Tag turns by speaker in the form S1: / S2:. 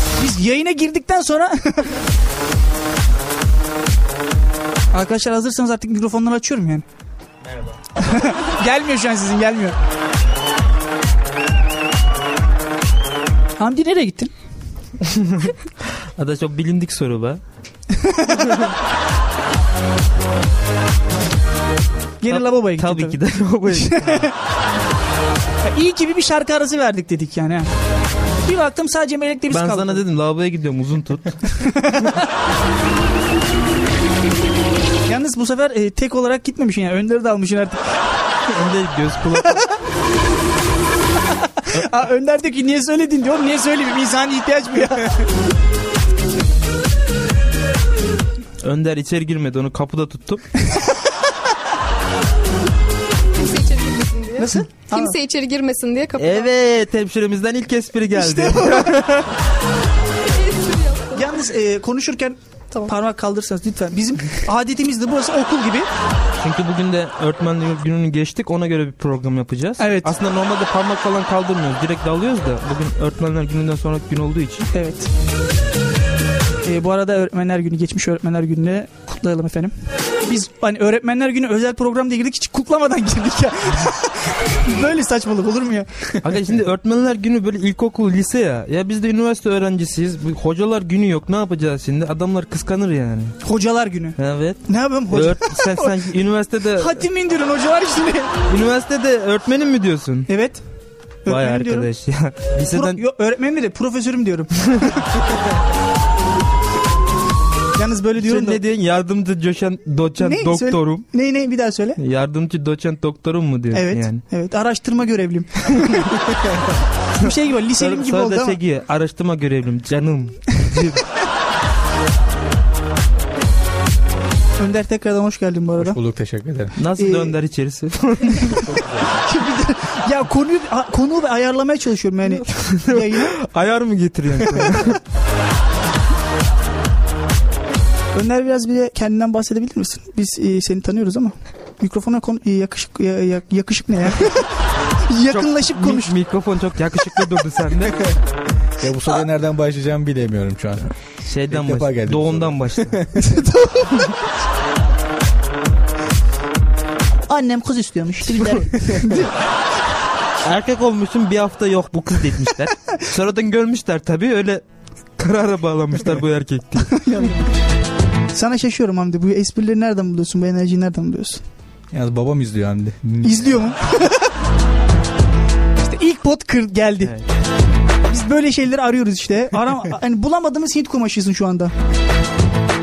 S1: Biz yayına girdikten sonra... Arkadaşlar hazırsanız artık mikrofonları açıyorum yani. Merhaba. gelmiyor şu an sizin gelmiyor. Hamdi nereye gittin?
S2: Ada çok bilindik soru be.
S1: Gene
S2: Tab-
S1: lavaboya gittin.
S2: Tabii ki de lavaboya gittim.
S1: İyi ki bir- bir şarkı arası verdik dedik yani. ha. Bir baktım sadece Melek'le biz
S2: ben
S1: kaldık.
S2: sana dedim lavaboya gidiyorum uzun tut.
S1: Yalnız bu sefer e, tek olarak gitmemişsin yani. Önder'i de almışsın artık.
S2: Önde göz kulak.
S1: Aa, Önder diyor ki niye söyledin diyor. Niye söyleyeyim? İnsani ihtiyaç bu ya.
S2: Önder içeri girmedi onu kapıda tuttum.
S3: Kimse içeri girmesin diye.
S1: Nasıl?
S3: Kimse içeri girmesin diye kapıdan.
S2: Evet hemşiremizden ilk espri geldi.
S1: Aa, Yalnız e, konuşurken
S3: Tamam.
S1: parmak kaldırırsanız lütfen. Bizim adetimizdi. Burası okul gibi.
S2: Çünkü bugün de öğretmenlik gününü geçtik ona göre bir program yapacağız.
S1: Evet.
S2: Aslında normalde parmak falan kaldırmıyoruz direkt dalıyoruz da bugün öğretmenler gününden sonraki gün olduğu için.
S1: Evet. E, bu arada öğretmenler günü geçmiş öğretmenler gününe kutlayalım efendim. Biz hani öğretmenler günü özel program diye girdik hiç kutlamadan girdik ya. Böyle saçmalık olur mu ya?
S2: Aga şimdi öğretmenler günü böyle ilkokul lise ya. Ya biz de üniversite öğrencisiyiz. Bu hocalar günü yok ne yapacağız şimdi adamlar kıskanır yani.
S1: Hocalar günü.
S2: Evet.
S1: Ne yapayım hoca?
S2: Öğret sen, sen üniversitede
S1: Hatim indirin hocalar şimdi.
S2: üniversitede öğretmenim mi diyorsun?
S1: Evet.
S2: Vay
S1: Öğretmenim diyorum.
S2: arkadaş ya. Liseden
S1: Pro- yo, öğretmenim değil de profesörüm diyorum. Yalnız böyle diyorum
S2: Sen
S1: da.
S2: ne diyorsun? Yardımcı coşan doçent
S1: Ne? Söyle.
S2: doktorum.
S1: Ney ney bir daha söyle.
S2: Yardımcı doçent doktorum mu diyorsun
S1: Evet.
S2: yani?
S1: Evet. Araştırma görevlim. Bir şey gibi liselim gibi
S2: sonra
S1: oldu
S2: da
S1: ama.
S2: şey gibi, araştırma görevlim canım.
S1: Önder tekrardan hoş geldin bu arada.
S4: Hoş bulduk teşekkür ederim.
S2: Nasıl
S1: Ee,
S2: dönder içerisi?
S1: Bir de- ya konuyu a- konuyu bir ayarlamaya çalışıyorum yani. Yayını.
S2: Ayar mı getiriyorsun?
S1: Önder biraz bir de kendinden bahsedebilir misin? Biz e, seni tanıyoruz ama mikrofona konu e, yakışık ya- ya- yakışık ne ya? Yakınlaşıp
S2: Mi-
S1: konuş.
S2: mikrofon çok yakışıklı durdu sende.
S4: Ya bu soruya nereden başlayacağımı bilemiyorum şu an.
S2: Şeyden
S4: İlk defa
S2: başla.
S4: geldi bu
S2: Doğumdan başla.
S1: Annem kız istiyormuş. Triller.
S2: Erkek olmuşsun bir hafta yok bu kız demişler. Sonradan görmüşler tabii öyle karara bağlamışlar bu erkek diye.
S1: Sana şaşıyorum Hamdi. Bu esprileri nereden buluyorsun? Bu enerjiyi nereden buluyorsun?
S4: Yalnız babam izliyor Hamdi.
S1: İzliyor mu? işte ilk pot kır geldi.
S2: Evet.
S1: Biz böyle şeyleri arıyoruz işte. Aram, hani bulamadığımız sitcom aşısın şu anda.